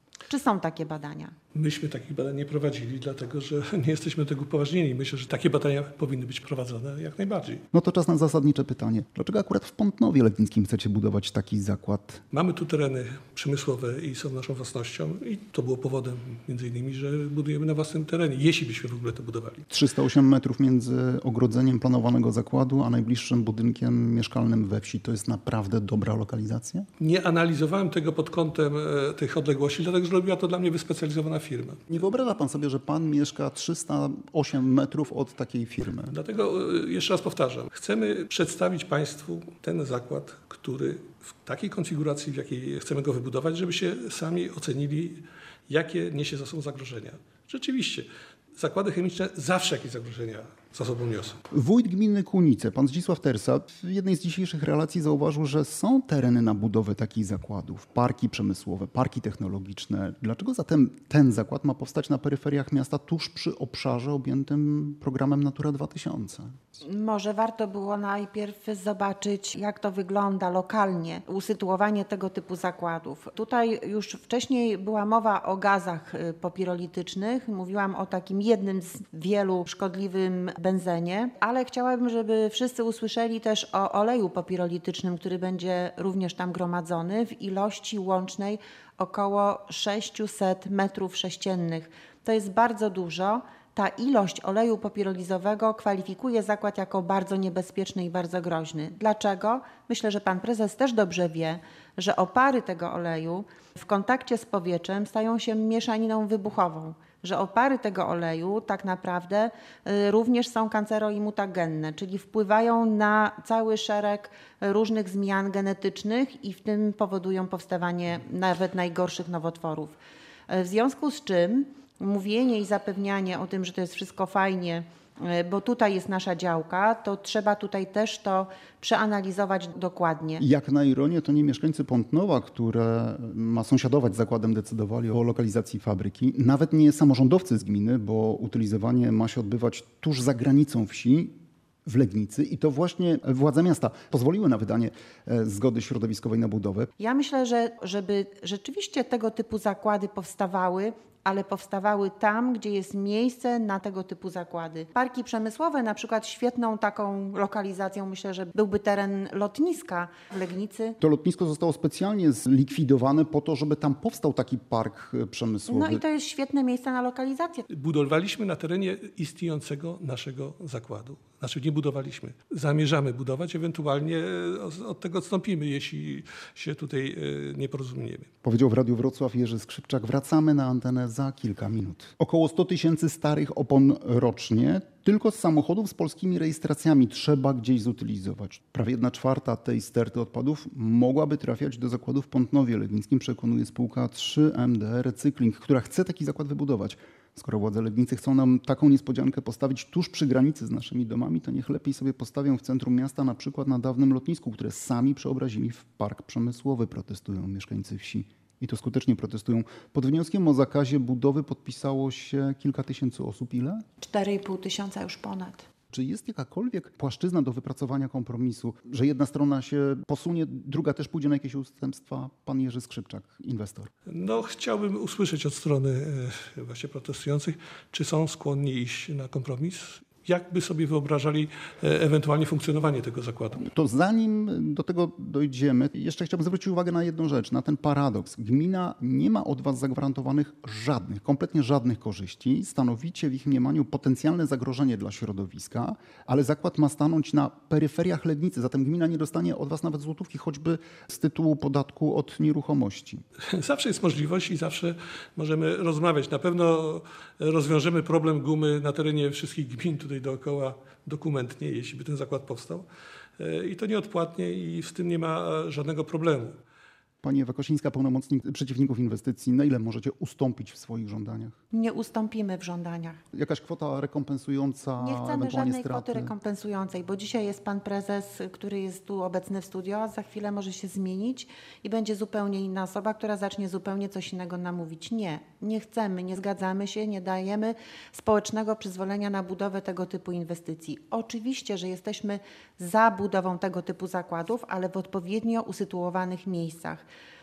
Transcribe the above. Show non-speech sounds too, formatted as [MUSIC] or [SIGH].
Czy są takie badania? Myśmy takich badań nie prowadzili, dlatego że nie jesteśmy do tego upoważnieni. Myślę, że takie badania powinny być prowadzone jak najbardziej. No to czas na zasadnicze pytanie. Dlaczego akurat w Pątnowie Legnickim chcecie budować taki zakład? Mamy tu tereny przemysłowe i są naszą własnością i to było powodem między innymi, że budujemy na własnym terenie, jeśli byśmy w ogóle to budowali. 308 metrów między ogrodzeniem planowanego zakładu, a najbliższym budynkiem mieszkalnym we wsi. To jest naprawdę dobra lokalizacja? Nie analizowałem tego pod kątem e, tych odległości, dlatego że robiła to dla mnie wyspecjalizowana Nie wyobraża pan sobie, że pan mieszka 308 metrów od takiej firmy? Dlatego e, jeszcze raz powtarzam, chcemy przedstawić Państwu ten zakład, który w takiej konfiguracji, w jakiej chcemy go wybudować, żebyście sami ocenili, jakie niesie za sobą zagrożenia. Rzeczywiście, zakłady chemiczne zawsze jakieś zagrożenia za sobą niosą. Wójt gminy Kunice, pan Zdzisław Tersa, w jednej z dzisiejszych relacji zauważył, że są tereny na budowę takich zakładów, parki przemysłowe, parki technologiczne. Dlaczego zatem ten zakład ma powstać na peryferiach miasta, tuż przy obszarze objętym programem Natura 2000? Może warto było najpierw zobaczyć, jak to wygląda lokalnie, usytuowanie tego typu zakładów. Tutaj już wcześniej była mowa o gazach y, popirolitycznych. Mówiłam o takim jednym z wielu szkodliwym benzenie, ale chciałabym, żeby wszyscy usłyszeli też o oleju popirolitycznym, który będzie również tam gromadzony w ilości łącznej około 600 metrów sześciennych. To jest bardzo dużo. Ta ilość oleju popirolizowego kwalifikuje zakład jako bardzo niebezpieczny i bardzo groźny. Dlaczego? Myślę, że pan prezes też dobrze wie, że opary tego oleju w kontakcie z powietrzem stają się mieszaniną wybuchową że opary tego oleju tak naprawdę y, również są kancero i mutagenne, czyli wpływają na cały szereg różnych zmian genetycznych i w tym powodują powstawanie nawet najgorszych nowotworów. W związku z czym mówienie i zapewnianie o tym, że to jest wszystko fajnie, y, bo tutaj jest nasza działka, to trzeba tutaj też to przeanalizować dokładnie. Jak na ironię, to nie mieszkańcy Pątnowa, które ma sąsiadować z zakładem, decydowali o lokalizacji fabryki. Nawet nie samorządowcy z gminy, bo utylizowanie ma się odbywać tuż za granicą wsi, w Legnicy i to właśnie władze miasta pozwoliły na wydanie e, zgody środowiskowej na budowę. Ja myślę, że żeby rzeczywiście tego typu zakłady powstawały, ale powstawały tam, gdzie jest miejsce na tego typu zakłady. Parki przemysłowe, na przykład świetną taką lokalizacją, myślę, że byłby teren lotniska w Legnicy. To lotnisko zostało specjalnie zlikwidowane po to, żeby tam powstał taki park e, przemysłowy. No i to jest świetne miejsce na lokalizację. Budowaliśmy na terenie istniejącego naszego zakładu. Znaczy nie budowaliśmy. Zamierzamy budować, ewentualnie e, od tego odstąpimy, jeśli się tutaj e, nie porozumiemy. Powiedział w Radiu Wrocław Jerzy Skrzypczak. Wracamy na antenę za kilka minut. Około 100 tysięcy starych opon rocznie tylko z samochodów z polskimi rejestracjami trzeba gdzieś zutylizować. Prawie jedna czwarta tej sterty odpadów mogłaby trafiać do zakładu w Pątnowie Legnickim, przekonuje spółka 3MD Recykling, która chce taki zakład wybudować. Skoro władze Legnicy chcą nam taką niespodziankę postawić tuż przy granicy z naszymi domami, to niech lepiej sobie postawią w centrum miasta, na przykład na dawnym lotnisku, które sami przeobrazili w park przemysłowy, protestują mieszkańcy wsi. I to skutecznie protestują. Pod wnioskiem o zakazie budowy podpisało się kilka tysięcy osób. Ile? 4,5 tysiąca już ponad. Czy jest jakakolwiek płaszczyzna do wypracowania kompromisu, że jedna strona się posunie, druga też pójdzie na jakieś ustępstwa? Pan Jerzy Skrzypczak, inwestor. No, chciałbym usłyszeć od strony e, właśnie protestujących, czy są skłonni iść na kompromis jak by sobie wyobrażali e, ewentualnie funkcjonowanie tego zakładu. To zanim do tego dojdziemy, jeszcze chciałbym zwrócić uwagę na jedną rzecz, na ten paradoks. Gmina nie ma od Was zagwarantowanych żadnych, kompletnie żadnych korzyści. Stanowicie w ich mniemaniu potencjalne zagrożenie dla środowiska, ale zakład ma stanąć na peryferiach Legnicy, zatem gmina nie dostanie od Was nawet złotówki, choćby z tytułu podatku od nieruchomości. [LAUGHS] Zawsze jest możliwość i zawsze możemy rozmawiać. Na pewno rozwiążemy problem gumy na terenie wszystkich gmin tutaj dookoła dokumentnie, jeśli by ten zakład powstał. E, I to nieodpłatnie i z tym nie ma żadnego problemu. Pani Ewa Kosińska, pełnomocnik przeciwników inwestycji, na ile możecie ustąpić w swoich żądaniach? Nie ustąpimy w żądaniach. Jakaś kwota rekompensująca Nie chcemy żadnej straty? kwoty rekompensującej, bo dzisiaj jest pan prezes, który jest tu obecny w studio, a za chwilę może się zmienić i będzie zupełnie inna osoba, która zacznie zupełnie coś innego nam mówić. Nie, nie chcemy, nie zgadzamy się, nie dajemy społecznego przyzwolenia na budowę tego typu inwestycji. Oczywiście, że jesteśmy za budową tego typu zakładów, ale w odpowiednio usytuowanych miejscach.